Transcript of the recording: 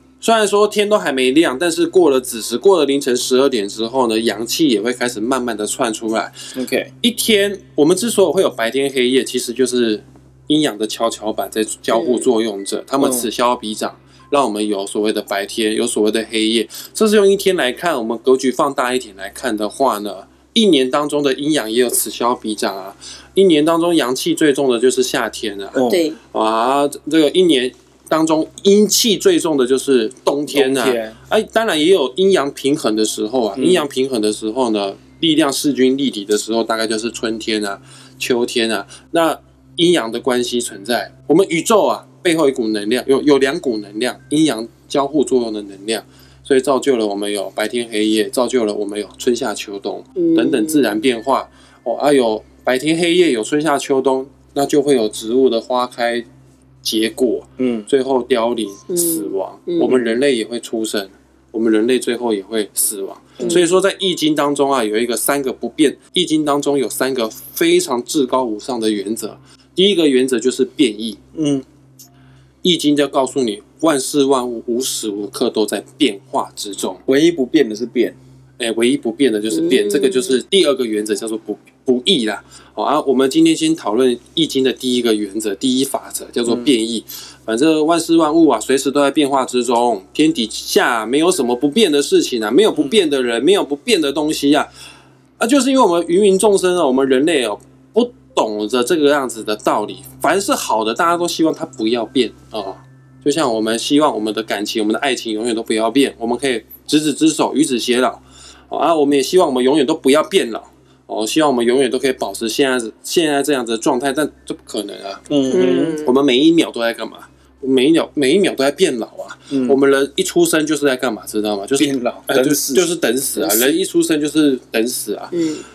虽然说天都还没亮，但是过了子时，过了凌晨十二点之后呢，阳气也会开始慢慢的窜出来。 OK，一天，我们之所以会有白天黑夜，其实就是阴阳的跷跷板在交互作用着，它们此消彼长，让我们有所谓的白天，有所谓的黑夜。这是用一天来看，我们格局放大一点来看的话呢，一年当中的阴阳也有此消彼长啊。一年当中阳气最重的就是夏天啊，哦，对，啊，这个一年当中阴气最重的就是冬天啊。冬天嗯哎，当然也有阴阳平衡的时候啊。阴阳平衡的时候呢，力量势均力敌的时候，大概就是春天啊、秋天啊。那阴阳的关系存在，我们宇宙啊背后一股能量，有有两股能量，阴阳交互作用的能量，所以造就了我们有白天黑夜，造就了我们有春夏秋冬嗯等等自然变化。哦，啊有白天黑夜，有春夏秋冬，那就会有植物的花开结果。嗯，最后凋零、嗯死亡，嗯我们人类也会出生，我们人类最后也会死亡。嗯所以说，在《易经》当中啊，有一个三个不变，《易经》当中有三个非常至高无上的原则。第一个原则就是变异，嗯， 《易经》就告诉你，万事万物无时无刻都在变化之中。唯一不变的是变，哎，唯一不变的就是变，嗯这个就是第二个原则，叫做不不易啦。好、啊，我们今天先讨论《易经》的第一个原则，第一法则叫做变易。反正万事万物啊，随时都在变化之中，天底下没有什么不变的事情啊，没有不变的人，没有不变的东西啊。啊，就是因为我们芸芸众生啊，我们人类哦，不懂得这个样子的道理。凡是好的，大家都希望它不要变啊、哦就像我们希望我们的感情、我们的爱情永远都不要变，我们可以执子之手，与子偕老。哦啊，我们也希望我们永远都不要变老。哦，希望我们永远都可以保持现在现在这样子的状态，但这不可能啊！嗯我们每一秒都在干嘛？每一秒每一秒都在变老啊！嗯我们人一出生就是在干嘛？知道吗？就是变老哎就等死就是等死啊！等死人一出生就是等死啊！嗯